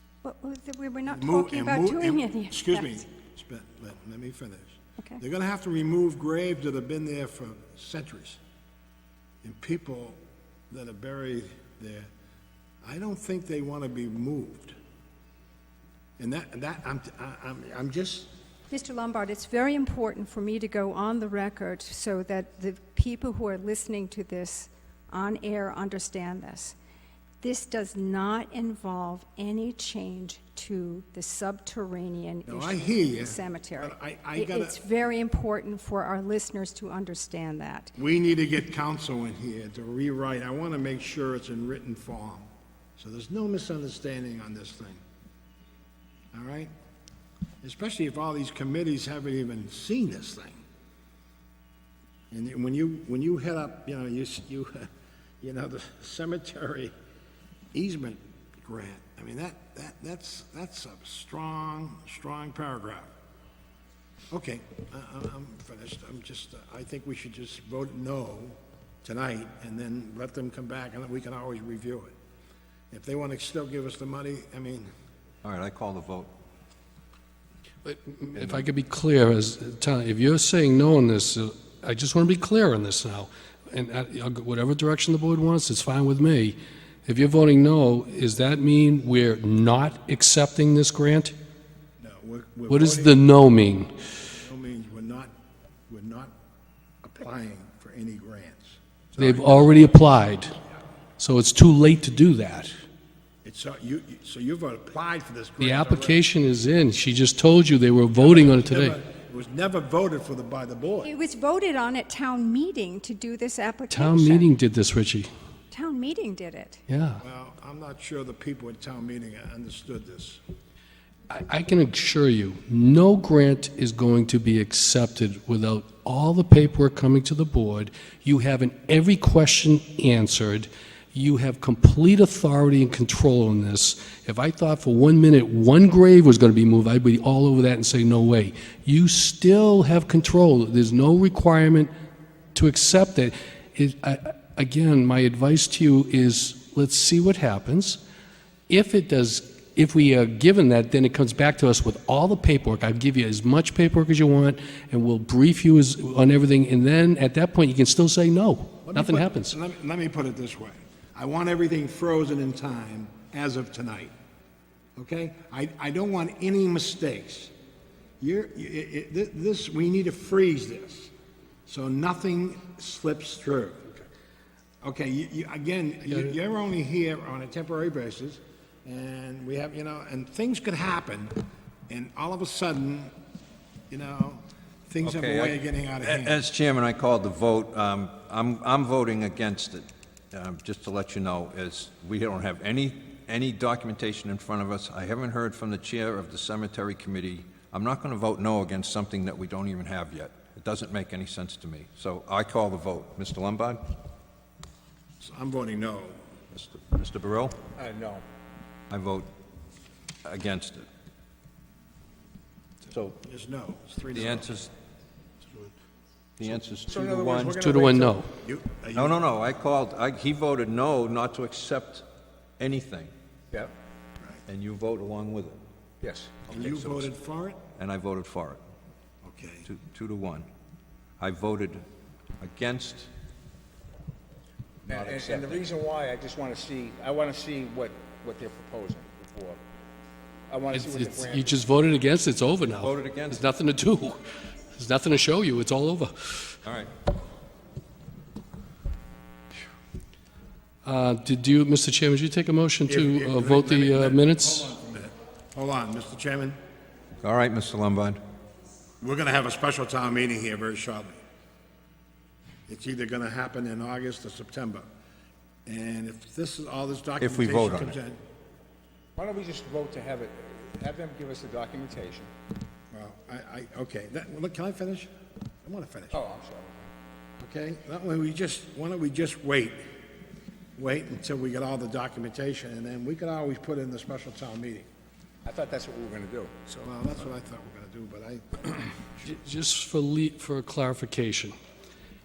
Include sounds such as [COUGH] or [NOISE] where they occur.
But we were not Move- talking and about move- doing and- any of Excuse me, that. spe- let, let me finish. Okay. They're gonna have to remove graves that have been there for centuries, and people that are buried there, I don't think they wanna be moved. And that, and that, I'm, I- I'm, I'm just, Mr. Lombard, it's very important for me to go on the record so that the people who are listening to this on air understand this. This does not involve any change to the subterranean No, issue I hear of you, the cemetery. but I- I It- gotta- It's very important for our listeners to understand that. we need to get counsel in here to rewrite, I wanna make sure it's in written form. So there's no misunderstanding on this thing. All right? Especially if all these committees haven't even seen this thing. And when you, when you head up, you know, you, s- you, [LAUGHS] you know, the cemetery easement grant, I mean, that, that, that's, that's a strong, strong paragraph. Okay, I, I- I'm finished, I'm just, I think we should just vote no tonight, and then let them come back, and we can always review it. If they want to still give us the money, I mean, All right, I call the vote. But If I could be clear, as, Tom, if you're saying no on this, uh, I just want to be clear on this now, and I- I'll go- whatever direction the board wants, it's fine with me. If you're voting no, does that mean we're not accepting this grant? no, we're, we're What does voting- the no mean? No means we're not, we're not applying for any grants. They've already applied, so it's too late to do that. It's, so you, you- so you've applied for this grant. The already. application is in, she just told you they were voting on it today. Never- It was never voted for the, by the board. It was voted on at town meeting to do this application. Town meeting did this, Richie, Town meeting did it. yeah. Well, I'm not sure the people at town meeting understood this. I- I can assure you, no grant is going to be accepted without all the paperwork coming to the board. You having every question answered. You have complete authority and control on this. If I thought for one minute one grave was going to be moved, I'd be all over that and say, no way. You still have control. There's no requirement to accept it. It- I- I- Again, my advice to you is, let's see what happens. If it does, if we are given that, then it comes back to us with all the paperwork. I'll give you as much paperwork as you want, and we'll brief you as, on everything, and then at that point, you can still say no. Let me Nothing put- happens. Let, me- let me put it this way. I want everything frozen in time as of tonight, okay? I, I don't want any mistakes. You're, i- i- thi- this, we need to freeze this, so nothing slips through. Okay, you, you, again, you- you're only here on a temporary basis, and we have, you know, and things could happen, and all of a sudden, you know, things have Okay, a I- way of getting out of A- hand. As chairman, I called the vote. Um, I'm, I'm voting against it, um, just to let you know, as we don't have any, any documentation in front of us. I haven't heard from the chair of the cemetery committee. I'm not going to vote no against something that we don't even have yet. It doesn't make any sense to me. So I call the vote. Mr. Lombard? So I'm voting no. Mr. Mr. Burrell? Uh, No. I vote against it. So It's no. It's three to the no. answer's, the answer's So two in to other words, one. we're gonna Two to one, no. You- uh, you- No, no, no, I called, I, he voted no, not to accept anything, Yeah, and you vote along with it. yes. And you voted for it? And I voted for it, Okay. two, two to one. I voted against, And, and- and the reason why, I just wanna see, I wanna see what, what they're proposing before. I wanna see It's, what the it's, grant you is. just voted against, it's over now. Voted against. There's nothing to do. There's nothing to show you, it's all over. all right. Uh, did you, Mr. Chairman, did you take a motion If- if- to uh, let me- vote let me- the uh, let me- Hold minutes? on for a minute. Hold on, Mr. Chairman. All right, Mr. Lombard. We're going to have a special town meeting here very shortly. It's either going to happen in August or September. And if this is, all this If we vote documentation on comes it. in, Why don't we just vote to have it, have them give us the documentation? well, I, I, okay, that, well, look, can I finish? I want to finish. Oh, I'm sorry. Okay, that way we just, why don't we just wait? Wait until we get all the documentation, and then we could always put in the special town meeting. I thought that's what we were gonna do. So, well, that's what I thought we were going to do, but I, J- Just for le, for clarification,